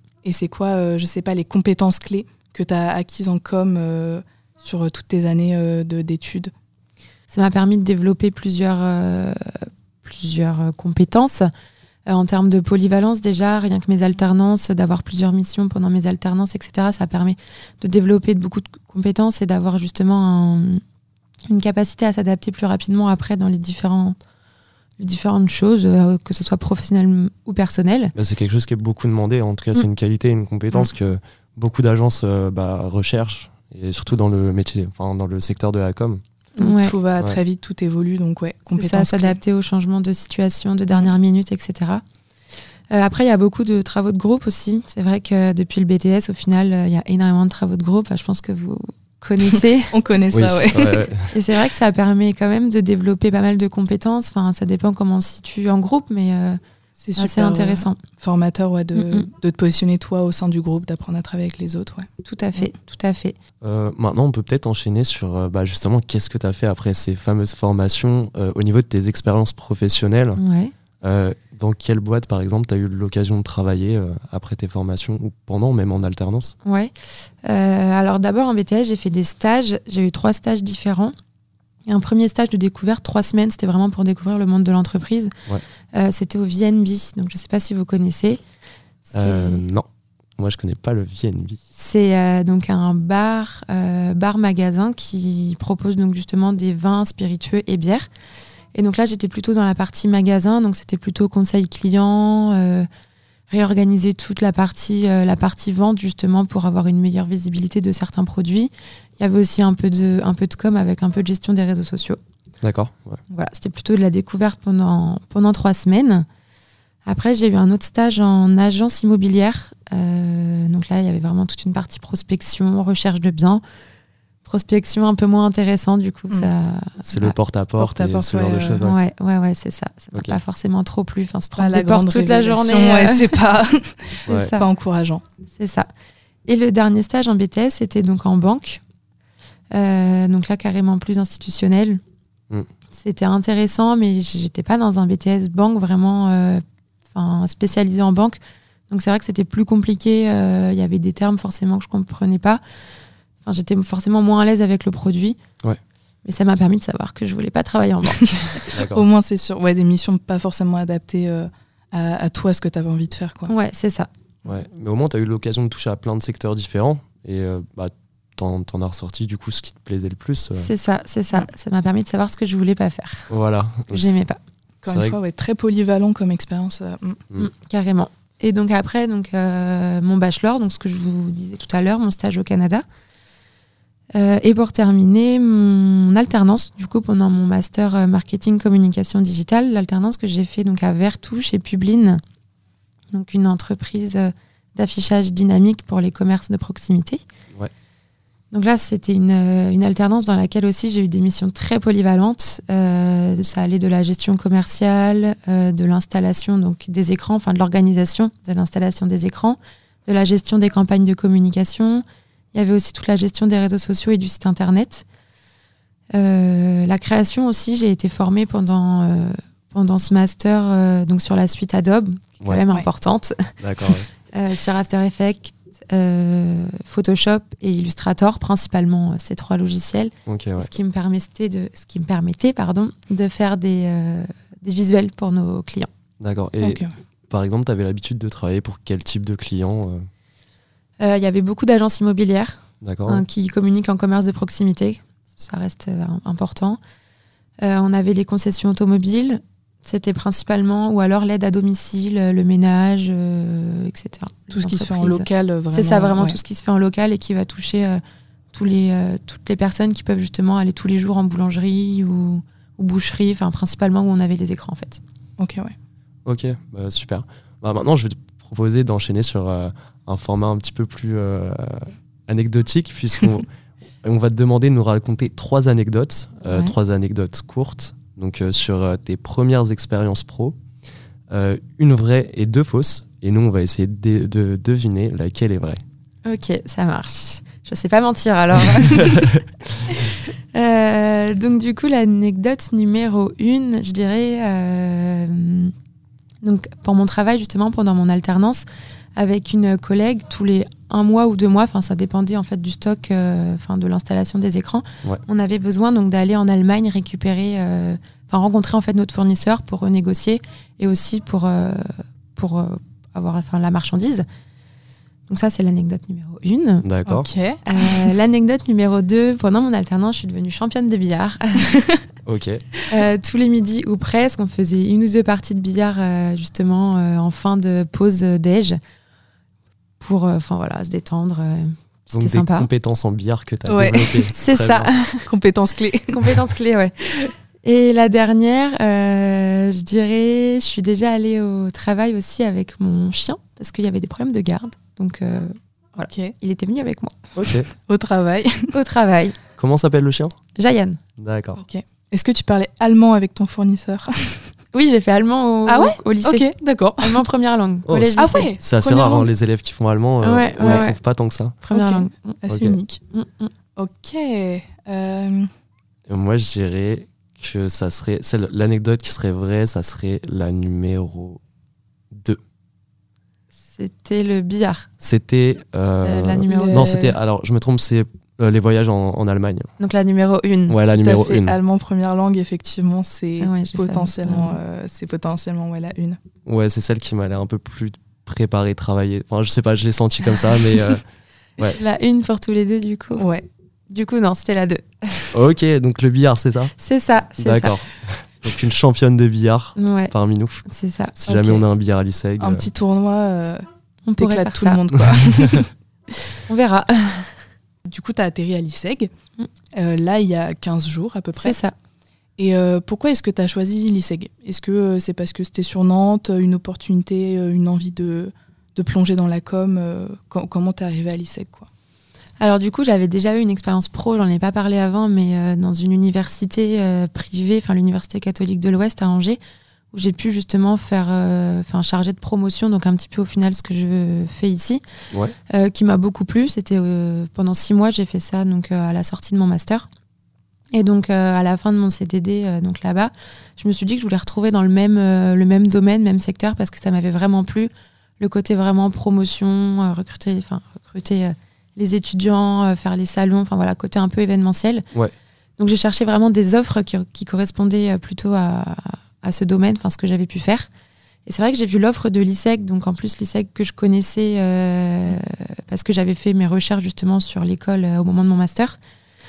Et c'est quoi, euh, je sais pas, les compétences clés que tu as acquises en com euh, sur euh, toutes tes années euh, de- d'études Ça m'a permis de développer plusieurs, euh, plusieurs euh, compétences. Euh, en termes de polyvalence, déjà, rien que mes alternances, d'avoir plusieurs missions pendant mes alternances, etc., ça permet de développer beaucoup de compétences et d'avoir justement un- une capacité à s'adapter plus rapidement après dans les différentes, les différentes choses, euh, que ce soit professionnel ou personnel. Bah, C'est quelque chose qui est beaucoup demandé. En tout cas, c'est Mm. une qualité, une compétence que beaucoup d'agences euh, bah, recherchent, et surtout dans le métier, enfin dans le secteur de la com. Donc, Ouais. Tout va Ouais. très vite, tout évolue, donc ouais, C'est ça, compétences clés. s'adapter aux changements de situation, de dernière minute, etc. Euh, après, il y a beaucoup de travaux de groupe aussi. C'est vrai que depuis le BTS, au final, euh, il y a énormément de travaux de groupe. Enfin, je pense que vous connaissez. On connaît ça, ouais. ouais, ouais. Et c'est vrai que ça permet quand même de développer pas mal de compétences. Enfin, ça dépend comment on se situe en groupe, mais euh, C'est assez super euh, intéressant. formateur ouais, de, Mm-mm. de te positionner toi au sein du groupe, d'apprendre à travailler avec les autres. Ouais. Tout à fait, tout à fait. Euh, maintenant, on peut peut-être enchaîner sur euh, bah, justement qu'est-ce que tu as fait après ces fameuses formations euh, au niveau de tes expériences Mm. professionnelles. Ouais. Euh, dans quelle boîte, par exemple, tu as eu l'occasion de travailler euh, après tes formations ou pendant, même en alternance Ouais. Euh, alors d'abord en BTS, j'ai fait des stages. J'ai eu trois stages différents. Et un premier stage de découverte, trois semaines, c'était vraiment pour découvrir le monde de l'entreprise. Ouais. Euh, c'était au VNB, donc je ne sais pas si vous connaissez. C'est- Euh, Non. Moi, je connais pas le VNB. C'est euh, donc un bar, euh, bar magasin qui propose donc justement des vins spiritueux et bières. Et donc là, j'étais plutôt dans la partie magasin, donc c'était plutôt conseil client, euh, réorganiser toute la partie, euh, la partie vente justement pour avoir une meilleure visibilité de certains produits. Il y avait aussi un peu de, un peu de com avec un peu de gestion des réseaux sociaux. D'accord. ouais. Voilà, c'était plutôt de la découverte pendant, pendant trois semaines. Après, j'ai eu un autre stage en agence immobilière. Euh, donc là, il y avait vraiment toute une partie prospection, recherche de biens. Prospection un peu moins intéressant, du coup. Mm. Ça, C'est le porte-à-porte et Porte-à-porte, ce genre ouais, de euh, choses. ouais. Ouais, ouais, ouais, c'est ça. Ça m'a Ok. pas forcément trop plu. Enfin, se Pas prendre des portes toute Bah, la révélation, journée. ouais, euh, c'est pas, c'est hein. Ouais. ça. pas encourageant. C'est ça. Et le dernier stage en BTS, c'était donc en banque. Euh, donc là, carrément plus institutionnel. Mm. C'était intéressant, mais j'étais pas dans un BTS banque vraiment euh, enfin, spécialisé en banque. Donc c'est vrai que c'était plus compliqué. euh, Il y avait des termes forcément que je comprenais pas. Enfin, j'étais forcément moins à l'aise avec le produit. Ouais. Mais ça m'a permis de savoir que je voulais pas travailler en banque. Au D'accord. moins, c'est sûr. Ouais, des missions pas forcément adaptées euh, à, à toi, ce que tu avais envie de faire. Quoi. ouais, c'est ça. Ouais. Mais au moins, tu as eu l'occasion de toucher à plein de secteurs différents et euh, bah, t'en t'en as ressorti du coup ce qui te plaisait le plus. euh, C'est ça, c'est ça. Ça m'a permis de savoir ce que je voulais pas faire. Voilà. J'aimais pas. C'est Encore une vrai fois, ouais, très polyvalent comme expérience. euh, mm. Mm. Mm, carrément. Et donc après, donc, euh, mon bachelor, donc ce que je vous disais tout à l'heure, mon stage au Canada. Euh, et pour terminer, mon alternance, du coup, pendant mon master euh, marketing communication digitale, l'alternance que j'ai fait donc à Vertouche et Publine, donc une entreprise euh, d'affichage dynamique pour les commerces de proximité. Ouais. Donc là, c'était une, euh, une alternance dans laquelle aussi j'ai eu des missions très polyvalentes. Euh, ça allait de la gestion commerciale, euh, de l'installation donc des écrans, enfin de l'organisation de l'installation des écrans, de la gestion des campagnes de communication. Il y avait aussi toute la gestion des réseaux sociaux et du site internet. Euh, la création aussi, j'ai été formée pendant, euh, pendant ce master euh, donc sur la suite Adobe, qui est quand Ouais. même Ouais. importante. D'accord. ouais. Euh, sur After Effects, euh, Photoshop et Illustrator, principalement euh, ces trois logiciels, Ok, ouais. ce qui me permettait de, ce qui me permettait, pardon, de faire des, euh, des visuels pour nos clients. D'accord. Et Donc, euh, par exemple, tu avais l'habitude de travailler pour quel type de client euh, Euh, Il y avait beaucoup d'agences immobilières D'accord. hein, qui communiquent en commerce de proximité, ça reste euh, im- important. Euh, on avait les concessions automobiles, c'était principalement, ou alors l'aide à domicile, euh, le ménage, euh, etc. tout ce qui se fait en L'entreprise. local, euh, vraiment. C'est ça, vraiment ouais. tout ce qui se fait en local et qui va toucher euh, tous les, euh, toutes les personnes qui peuvent justement aller tous les jours en boulangerie ou, ou boucherie, enfin principalement où on avait les écrans en fait. Ok, ouais. Ok, bah, super. Bah, maintenant, je vais te proposer d'enchaîner sur euh, un format un petit peu plus euh, anecdotique, puisqu'on on va te demander de nous raconter trois anecdotes, euh, Ouais. trois anecdotes courtes, donc euh, sur euh, tes premières expériences pro, euh, une vraie et deux fausses, et nous, on va essayer de, de deviner laquelle est vraie. Ok, ça marche. Je sais pas mentir alors. Euh, donc du coup, l'anecdote numéro une, je dirais, euh, donc pour mon travail justement pendant mon alternance avec une collègue tous les un mois ou deux mois, enfin ça dépendait en fait du stock, euh, enfin de l'installation des écrans. Ouais. On avait besoin donc d'aller en Allemagne récupérer, euh, enfin rencontrer en fait notre fournisseur pour renégocier et aussi pour euh, pour euh, avoir enfin la marchandise. Donc ça c'est l'anecdote numéro une. D'accord Ok. Euh, L'anecdote numéro 2, pendant mon alternance, je suis devenue championne de billard. Ok. Euh, tous les midis ou presque, on faisait une ou deux parties de billard euh, justement euh, en fin de pause euh, déj pour euh, enfin voilà, se détendre. euh, Donc C'était des sympa. compétences en billard que tu as Ouais. développées. C'est Très ça, bien. Compétence clé. compétence clé, ouais. Et la dernière, euh, je dirais, je suis déjà allée au travail aussi avec mon chien parce qu'il y avait des problèmes de garde. Donc euh, Voilà. Ok. il était venu avec moi Ok. Au travail. au travail. Comment s'appelle le chien Jayan. D'accord. Ok. Est-ce que tu parlais allemand avec ton fournisseur Oui, j'ai fait allemand au, Ah ouais au lycée. Ok, d'accord. Allemand première langue. Oh, au c'est- Ah lycée. ouais C'est assez première rare, hein, langue. les élèves qui font allemand, euh, Ouais, on ouais, n'en ouais. trouve pas tant que ça. Première Ok. langue. Assez Ok. Ah, unique. Mm, mm. Ok. euh, Et Moi, je dirais que ça serait. celle- L'anecdote qui serait vraie, ça serait la numéro 2. C'était le billard, C'était. euh, euh, la numéro le- Non, c'était. Alors, je me trompe, c'est euh, les voyages en, en Allemagne. Donc la numéro 1. Ouais, tout la à numéro fait, 1. Allemand première langue, effectivement, c'est Ah ouais, j'ai fait potentiellement, avec, euh, c'est potentiellement ouais, la une. Ouais, c'est celle qui m'a l'air un peu plus préparée, travaillée. Enfin, je sais pas, je l'ai senti comme ça, mais. euh, Ouais. La 1 pour tous les deux, du coup. Ouais. Du coup, non, c'était la 2. Ok, donc le billard, c'est ça C'est ça, c'est ça. D'accord. Donc une championne de billard Ouais, parmi nous. c'est ça. Si Ok. jamais on a un billard à l'ISEG. Un petit tournoi, euh, On pourrait t'éclates faire tout ça. le monde. Quoi. On verra. du coup, tu as atterri à l'ISEG, Mm. euh, là, il y a 15 jours à peu près. C'est ça. Et euh, pourquoi est-ce que tu as choisi l'ISEG Est-ce que euh, c'est parce que c'était sur Nantes, euh, une opportunité, euh, une envie de, de plonger dans la com euh, com- Comment t'es arrivé à l'ISEG quoi Alors du coup, j'avais déjà eu une expérience pro, j'en ai pas parlé avant, mais euh, dans une université euh, privée, enfin l'université catholique de l'Ouest à Angers, où j'ai pu justement faire, euh, enfin chargée de promotion, donc un petit peu au final ce que je fais ici, Ouais. euh, qui m'a beaucoup plu. C'était euh, pendant six mois, j'ai fait ça donc euh, à la sortie de mon master. Et donc euh, à la fin de mon CDD, euh, donc là-bas, je me suis dit que je voulais retrouver dans le même, euh, le même domaine, même secteur, parce que ça m'avait vraiment plu le côté vraiment promotion, euh, recruter, enfin recruter. euh, les étudiants, euh, faire les salons, enfin voilà, côté un peu événementiel. Ouais. Donc j'ai cherché vraiment des offres qui, qui correspondaient euh, plutôt à, à ce domaine, enfin ce que j'avais pu faire. Et c'est vrai que j'ai vu l'offre de l'ISEC, donc en plus l'ISEC que je connaissais euh, parce que j'avais fait mes recherches justement sur l'école euh, au moment de mon master.